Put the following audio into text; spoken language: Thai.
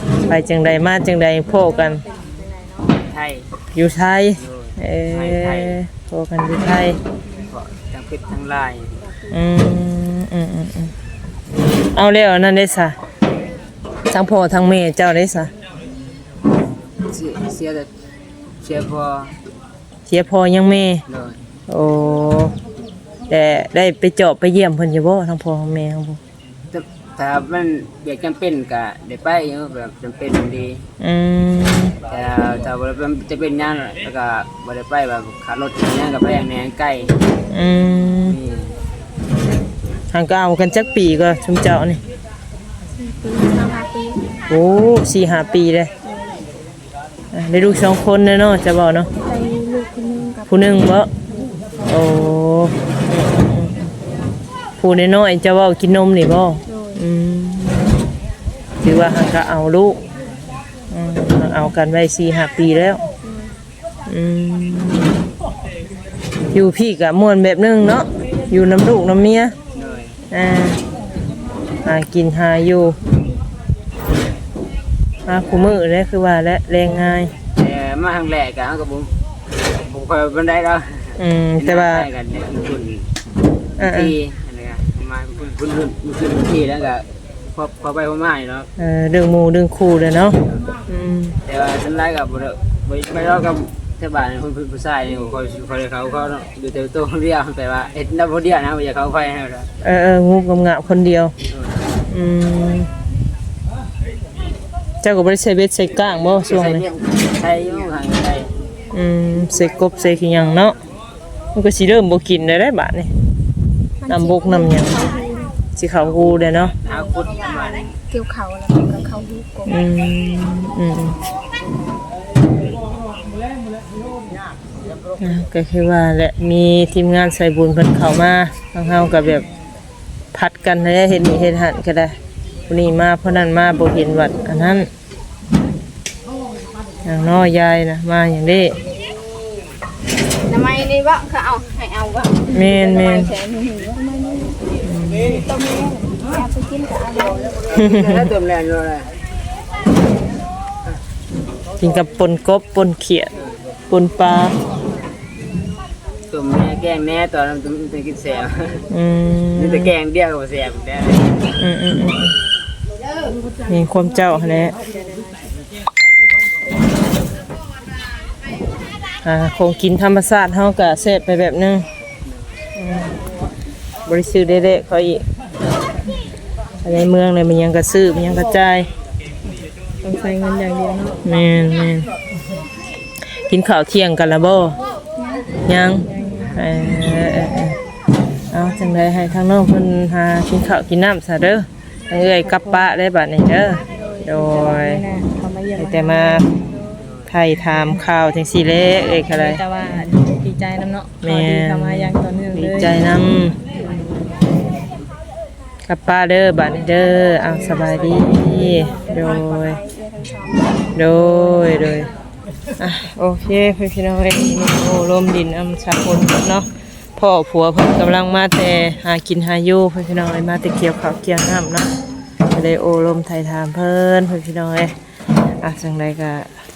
ไปจังใดมาจังใดพอกันไทยอยู่ไทยอยู่เอไทยอพอกันอยู่ไทยก็ทั้งพิษทั้งลายอืมอืมอืมอืมเอาแล้วนั่นได้ซะ ทั้งพ่อทั้งแม่เจ้าได้ซะเสียเสียแต่เสียพอเสียพ่อยังแม่เลยโอ้แต่ได้ไปเจาะไปเยี่ยมเพิ่นอยู่บ่ทั้งพ่อทั้งแม่ของบ่แต่ถ้ามันเบียกจำเป็นก็ได้ไปอยู่แบบจำเป็นดี อืมแต่ถ้าบ่ได้จะเป็นหยังแล้วก็บ่ได้ไปแบบขับรถอย่างนี้ก็ไปอย่างแหนงใกล้อืมนี่ทางก็เอากันจักปีก็ชุมเจ้านี่ปีสามห้าปี โอ้สี่ห้าปีเลยอะได้ลูกสองคนเนาะจะบอกเนาะ ไปลูกคนนึงกับผู้หนึ่งบ่โอ้ผู้น้อยๆจะเว่ากินนมนี่บ่โดยอืมถือว่าหางก็เอาลูกอืมเอากันไว้สี่ห้าปีแล้ว อืม อยู่พี่กับมวนแบบนึงเนาะ อยู่น้ำลูกน้ำเมีย เลยอ่าหากินหาอยู่ มาคู่มือเลยคือว่าและแรงง่ายแต่มาครั้งแรกก็ก็บ่ผมคอยบันไดแล้วอืมแต่ว่าได้กันเนี่ยคุณเออที่อะไรอะมาคุณคุณคุณคุณที่แล้วก็พอพอไปพอมาอยู่เนาะเออเรื่องหมูเรื่องคู่เลยเนาะอืมแต่ว่าฉันไล่กับบ่ได้บ่ไม่รอกับเทศบาลคนผู้ชายนี่คอยคอยเขาเขาอยู่แต่ตัวเดียวแต่ว่าเอ็ดนับเดียวนะอย่าเขาไปให้เราเออเอองูกำงะคนเดียวอืมเจ้าก็บ่ได้ใส่เบ็ดใส่ก้างบ่ช่วงใส่นี้เนี่ยใส่อยู่ห่างใส่อืมใส่กบใส่ขี้หยังเนาะมันก็สิเริ่มบ่กินได้ได้บาดนี่น้ำบกน้ำหยังสิเข้าหูเด้อเนาะเอาคุดประมาณเกี่ยวเขาแล้วมันก็เข้าหูกบอืมอืมอะก็คือว่าแหละมีทีมงานใส่บุญเพิ่นเข้ามาทางเฮาก็แบบผัดกันให้เห็นนี่เห็นหันก็ได้ ผู้นี้มาเพราะนั้นมาบ่เห็นวัดอันนั้นอย่างน้อยยายนะมาอย่างนี้ทำไมนี่วะเขาเอาให้เอาวะแม่นแม่นแสนหนึ่งวะทำไมนี่ต้มแล้วอยากไปกินกับอะไรแล้วตัวแรงเลยกินกับปนกบปนเขียดปนปลาตัวแม่แกงแน่ตอนนั้นตัวกินแสบอืมนี่แต่แกงเดียวกับแสบแน่อืมอืมอืม มีความเจ้าแหละอ่าคงกินธรรมชาติเฮาก็แซ่บไปแบบนึงอืมบริสุทธิ์เด็ๆเขาอีกอันในเมืองเลยมันยังกระซื้อมันยังกระจายต้องใช้เงินอย่างเดียวเนาะแม่นแม่นกินข้าวเที่ยงกันและบ่ยังเออเออเออเอาจังไดให้ทางน้องเพิ่นหากินข้าวกินน้ำซะเด้อทาง เอ้ยกลับปะได้บัดนี้เด้อโดยไม่น่าเขามาเยี่ยมให้แต่มาไทยถามข่าวจังซี่แหละเอ้ยก็ได้แต่ว่าดีใจน้ำเนาะแม่ข่าวดีเข้ามาอย่างต่อเนื่องเลยดีใจนำกลับป้าเด้อบัดนี้เด้อเอาสบายดี โดย โดย โดย อะโอเคเพื่อนพี่น้องเอ้ยนี่โอ้ลมดินอำชาคนเนาะ พ่อผัวเพิ่นกำลังมาแต่หากินหาอยู่เพื่อนพี่น้องเอ้ยมาแต่เกี่ยวข้าวเกี่ยวน้ำเนาะก็เลยโอลมไทยถามเพิ่นเพื่อนพี่น้องเอ้ยอะจังไดก็